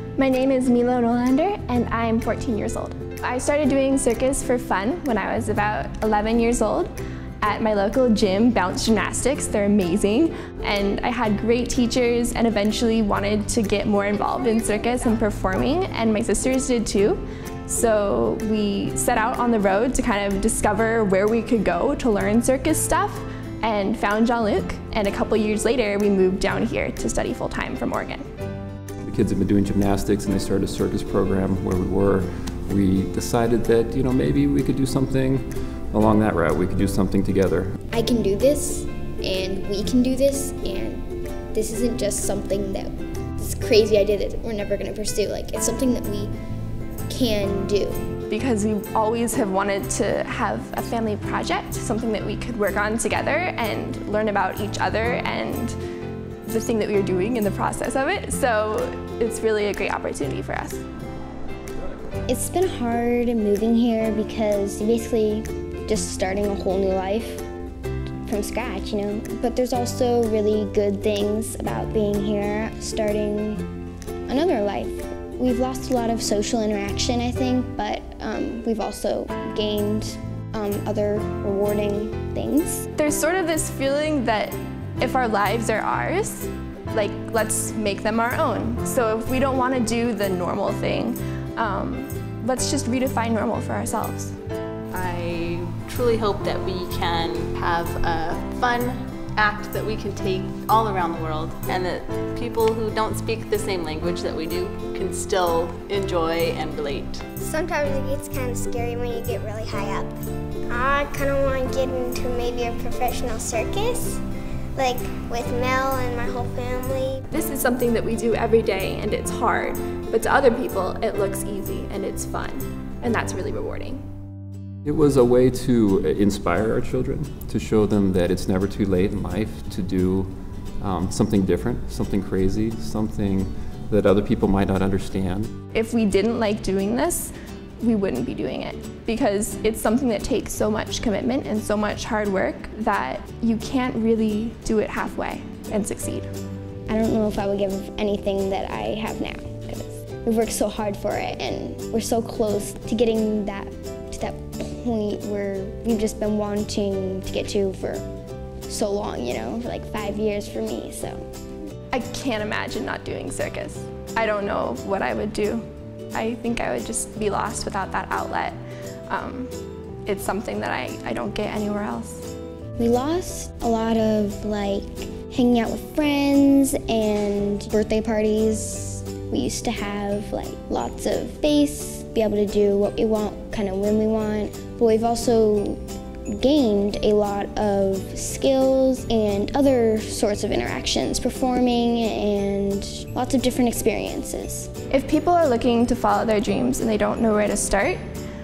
My name is Mila Nolander and I'm 14 years old. I started doing circus for fun when I was about 11 years old at my local gym, Bounce Gymnastics. They're amazing. And I had great teachers and eventually wanted to get more involved in circus and performing, and my sisters did too. So we set out on the road to kind of discover where we could go to learn circus stuff and found Jean-Luc. And a couple years later, we moved down here to study full-time from Oregon. The kids have been doing gymnastics and they started a circus program where we were. We decided that, you know, maybe we could do something along that route. We could do something together. I can do this, and we can do this, and this isn't just something that this crazy idea that we're never going to pursue. Like, it's something that we can do. Because we always have wanted to have a family project, something that we could work on together and learn about each other and the thing that we are doing in the process of it. So it's really a great opportunity for us. It's been hard moving here because basically just starting a whole new life from scratch, you know. But there's also really good things about being here, starting another life. We've lost a lot of social interaction, I think, but um, we've also gained um, other rewarding things. There's sort of this feeling that if our lives are ours, like let's make them our own. So if we don't want to do the normal thing, um, let's just redefine normal for ourselves. I truly hope that we can have a fun act that we can take all around the world and that people who don't speak the same language that we do can still enjoy and relate. Sometimes it gets kind of scary when you get really high up. I kind of want to get into maybe a professional circus like with Mel and my whole family. This is something that we do every day and it's hard, but to other people it looks easy and it's fun, and that's really rewarding. It was a way to inspire our children, to show them that it's never too late in life to do um, something different, something crazy, something that other people might not understand. If we didn't like doing this, we wouldn't be doing it because it's something that takes so much commitment and so much hard work that you can't really do it halfway and succeed. I don't know if I would give anything that I have now because we've worked so hard for it and we're so close to getting that to that point where we've just been wanting to get to for so long, you know, for like five years for me, so. I can't imagine not doing circus. I don't know what I would do. I think I would just be lost without that outlet. Um, it's something that I, I don't get anywhere else. We lost a lot of like hanging out with friends and birthday parties. We used to have like lots of space, be able to do what we want, kind of when we want. But we've also gained a lot of skills and other sorts of interactions, performing and lots of different experiences. If people are looking to follow their dreams and they don't know where to start,